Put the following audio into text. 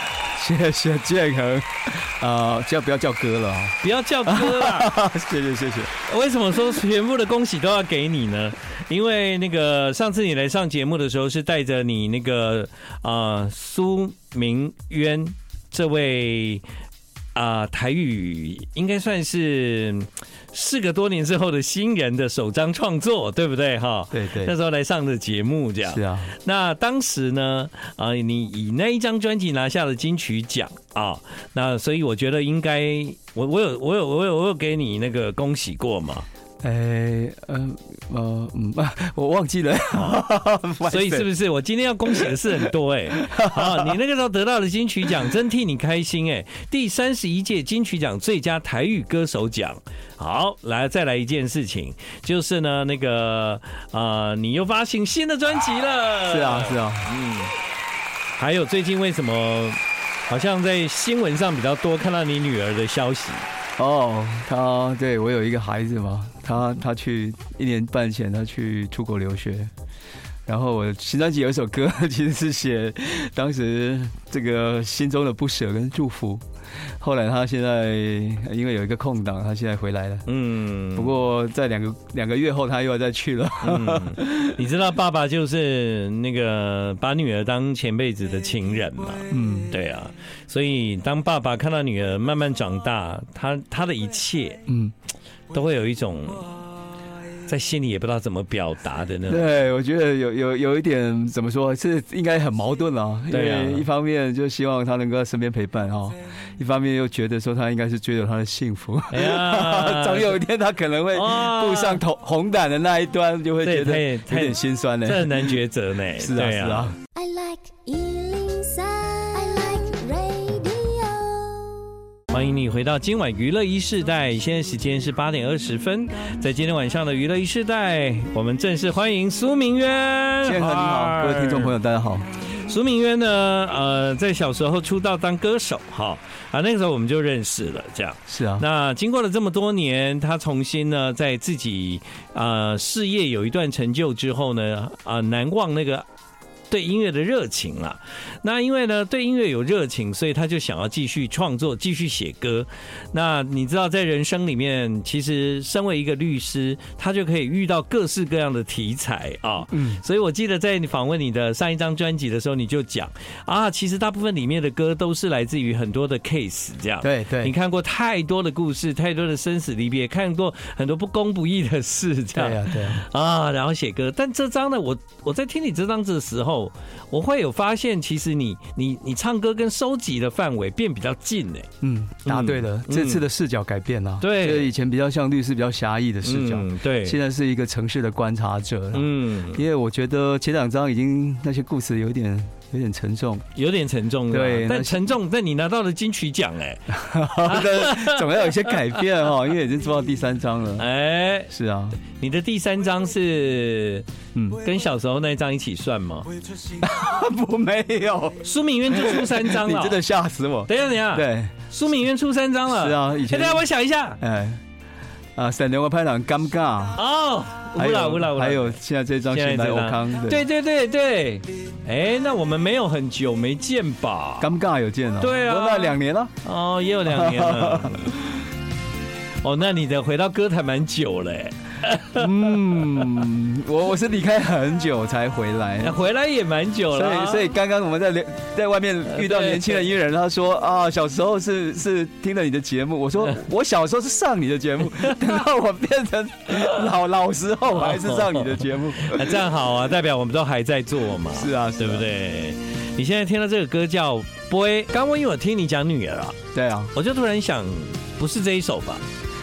谢谢建恒， 呃，叫不要叫哥了啊、 不要叫哥啊！谢谢谢谢。为什么说全部的恭喜都要给你呢？因为那个上次你来上节目的时候，是带着你那个啊苏明渊这位啊、台语应该算是嗯事隔多年之后的新人的首张创作，对不对哈？对那对，时候来上的节目这样是。啊，那当时呢，啊、你以那一张专辑拿下了金曲奖啊、那所以我觉得应该，我我有我有我有我有给你那个恭喜过嘛，哎、呃呃嗯啊，我忘 记了， 所以是是？不是我今天要恭喜的事很 多哎、啊，你那个时候得到了金曲奖，真替你开心哎、第三十一届金曲奖最佳台语歌手奖。好，来再来一件事情，就是呢那个啊，你又发行新的专辑了，是啊是啊，还有最近为什么好像在新闻上比较多看到你女儿的消息？哦，他对我有一个孩子嘛，他他去一年半前他去出国留学。然后我新专辑有一首歌， 其实是写当时这个心中的不舍跟祝福。后来他现在因为有一个空档，他现在回来了。嗯，不过在两个两个月后，他又要再去了。嗯 你知道爸爸就是那个把女儿当前辈子的情人嘛？嗯对啊，所以当爸爸看到女儿慢慢长大，他他的一切嗯，都会有一种在心里也不知道怎么表达的那种。对，我觉得有有有一点怎么说，是应该很矛盾啊。因对啊为一方面就希望他能够在身边陪伴哈，一方面又觉得说他应该是追求他的幸福。哎呀 总有一天他可能会哇步上红红毯的那一端，就会觉得对有太太点心酸呢。这很难抉择呢。 是啊对是啊， I like Ealing Sound. I like radio. 欢迎你回到今晚娱乐一世代，现在时间是八点二十分。在今天晚上的娱乐一世代，我们正式欢迎苏明渊。建恒你好，各位听众朋友。友大家好。苏明渊呢，呃，在小时候出道当歌手，哈啊，那个时候我们就认识了，这样。是啊，那经过了这么多年，他重新呢，在自己呃事业有一段成就之后呢，啊、难忘那个。对音乐的热情啦、那因为呢对音乐有热情，所以他就想要继续创作，继续写歌。那你知道，在人生里面，其实身为一个律师，他就可以遇到各式各样的题材啊。嗯所以我记得在你访问你的上一张专辑的时候，你就讲啊，其实大部分里面的歌都是来自于很多的 case 这样。对你对看过太多的故事，太多的生死离别，看过很多不公不义的事，这对样啊对啊。啊，然后写歌。但这张呢，我我在听你这张的时候，我会有发现，其实你你你唱歌跟收集的范围变比较近哎，嗯，答对了，嗯这次的视角改变了、对就是以前比较像律师比较狭义的视角，嗯对，现在是一个城市的观察者。嗯，嗯，因为我觉得前两章已经那些故事有点有点沉重， 有点沉重，是对吧那但沉重，但你拿到了金曲奖哎， 但是总要有一些改变 哦，因为已经做到第三章了。哎，是 啊，你的第三张是嗯，跟小时候那一张一起算吗？我没有，苏明渊就出三张 你了，真的吓死我。等一下等一下，，对，苏明渊出三张了，是啊，以哎前等一下我想一下。哎啊，闪电我拍档尴尬，哦，无啦无啦无啦，还有现在这张现在新来这欧张康，对对对对，哎，那我们没有很久没见吧？尴尬有见了，对啊我那两年了。哦，也有两年 了。哦，那你的回到歌坛蛮久嘞，嗯，我我是离开很久才回 来。回来也蛮久了所啊、以，所以刚刚我们在聊在外面遇到对年轻的艺人，他说啊，小时候是是听了你的节目，我说我小时候是上你的节目，等到我变成老老时候，我还是上你的节 目。那这样好啊，代表我们都还在做嘛，是啊，对是啊不？对？你现在听到这个歌叫《Boy》，刚刚因为我听你讲女儿啊，对啊，我就突然想，不是这一首吧？